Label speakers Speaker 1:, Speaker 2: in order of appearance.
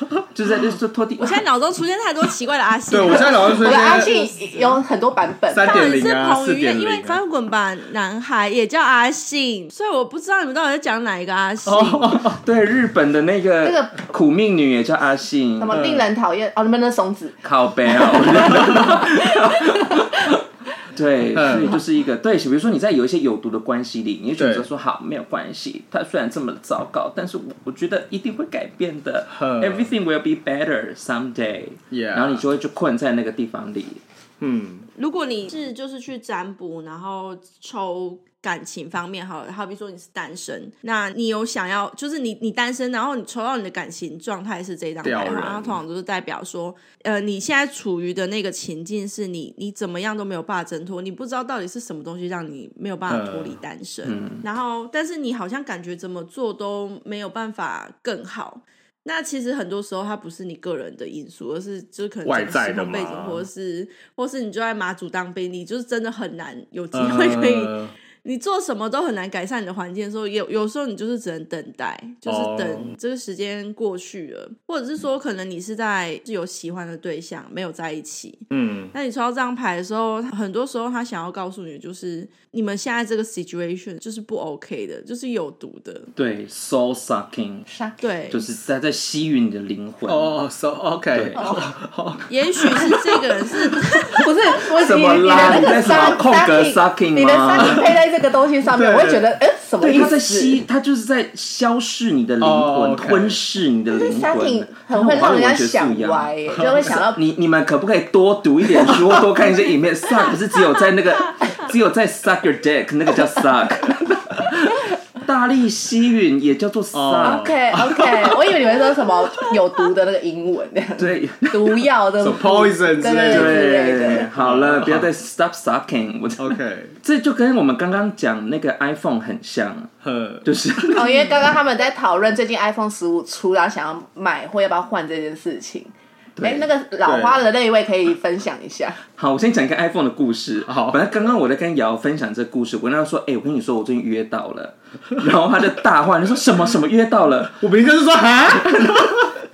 Speaker 1: 就在就是拖地。
Speaker 2: 我现在脑中出现太多奇怪的阿信。
Speaker 3: 对，我现在老是说
Speaker 4: 我的阿
Speaker 3: 一些
Speaker 4: 信有很多版本，
Speaker 3: 三
Speaker 2: 到
Speaker 3: 点
Speaker 2: 底是
Speaker 3: 零啊，
Speaker 2: 彭
Speaker 3: 四
Speaker 2: 于晏，
Speaker 3: 点
Speaker 2: 因为
Speaker 3: 零啊。
Speaker 2: 翻滚吧男孩也叫阿信，所以我不知道你们到底在讲哪一个阿信。
Speaker 3: 哦，
Speaker 1: 对日本的那
Speaker 4: 那
Speaker 1: 个
Speaker 4: 个
Speaker 1: 苦命女也叫阿信
Speaker 4: 什，么令人讨
Speaker 1: 嗯
Speaker 4: 厌哦，你们的怂子
Speaker 1: 靠背哦。 对，
Speaker 3: 嗯
Speaker 1: 所以就是一个对，比如说你在有一些有毒的关系里，你就选择说好，没有关系，它虽然这么糟糕，但是我我觉得一定会改变的
Speaker 3: 嗯
Speaker 1: ，everything will be better someday。
Speaker 3: Yeah
Speaker 1: 然后你就会就困在那个地方里，
Speaker 3: 嗯，
Speaker 2: 如果你是就是去占卜，然后抽感情方面好了，好比说你是单身，那你有想要就是你你单身，然后你抽到你的感情状态是这张牌
Speaker 3: 吊
Speaker 2: 的
Speaker 3: 人
Speaker 2: 话，然后通常就是代表说，呃，你现在处于的那个情境是你你怎么样都没有办法挣脱，你不知道到底是什么东西让你没有办法脱离单身，
Speaker 3: 嗯
Speaker 2: 然后但是你好像感觉怎么做都没有办法更好。那其实很多时候，它不是你个人的因素，而是就是可能
Speaker 3: 外
Speaker 2: 整个
Speaker 3: 在
Speaker 2: 时
Speaker 3: 的
Speaker 2: 空背景
Speaker 3: 嘛
Speaker 1: 嗯
Speaker 2: 或者是或是你就在马祖当兵，你就是真的很难有机会可以
Speaker 3: 呃
Speaker 2: 你做什么都很难改善你的环境的时候，有有时候你就是只能等待，就是
Speaker 3: 哦
Speaker 2: 等这个时间过去了，或者是说可能你是在是有喜欢的对象没有在一起，
Speaker 3: 嗯，
Speaker 2: 那你抽到这张牌的时候，很多时候他想要告诉你的就是你们现在这个 situation 就是不 OK 的，就是有毒的，
Speaker 1: 对，soul sucking，
Speaker 4: 杀
Speaker 2: 对，
Speaker 1: 就是在在吸吮你的灵魂。
Speaker 3: 哦，so
Speaker 1: 对
Speaker 3: OK，，
Speaker 2: 也许是这个人是
Speaker 4: 不 是我
Speaker 1: 什么
Speaker 4: 你你
Speaker 1: 啦
Speaker 4: 的那
Speaker 1: 你在
Speaker 4: 个
Speaker 1: 什么
Speaker 4: 杀
Speaker 1: 空格
Speaker 4: 杀
Speaker 1: sucking
Speaker 4: 你的
Speaker 1: 吗
Speaker 4: 杀你配在这个东西上面，
Speaker 3: 对
Speaker 4: 我会觉得哎什么
Speaker 1: 对，
Speaker 4: 意
Speaker 1: 他在
Speaker 4: 思？
Speaker 1: 吸，他就是在消逝你的灵
Speaker 3: 哦
Speaker 1: 魂，
Speaker 3: ，OK
Speaker 1: 吞噬你的
Speaker 4: 这
Speaker 1: 灵
Speaker 4: 杀挺
Speaker 1: 魂，
Speaker 4: 很会让人家
Speaker 1: 跟我们完
Speaker 4: 想
Speaker 1: 全不一样
Speaker 4: 歪耶，就会 想到
Speaker 1: 你你们可不可以多读一点书，或多看一些影片？Suck 不是只有在那个，只有在 suck your dick 那个叫 suck，大力吸吮也叫做 suck，、
Speaker 3: 哦
Speaker 4: OK OK，我以为你们说什么有毒的那个英文那样，
Speaker 1: 对
Speaker 4: 毒药的
Speaker 3: 什么 poison 之类
Speaker 4: 对
Speaker 3: 的
Speaker 4: 对
Speaker 1: 对
Speaker 4: 对，
Speaker 1: 好了，不要再 stop sucking，我操，
Speaker 3: ，OK，
Speaker 1: 这就跟我们刚刚讲那个 iPhone 很像，
Speaker 3: 呵，
Speaker 1: 就是
Speaker 4: 哦，因为刚刚他们在讨论最近 iPhone 十五出，然后想要买或要不要换这件事情。哎，那个老花的那一位可以分享一下。
Speaker 1: 好，我先讲一个 iPhone 的故事。
Speaker 3: 好
Speaker 1: 本来刚刚我在跟瑶分享这个故事，我跟她说：“哎、我跟你说，我最近约到了。”然后她就大唤：“你说什么什么约到了
Speaker 3: 我明哥就说哈，？”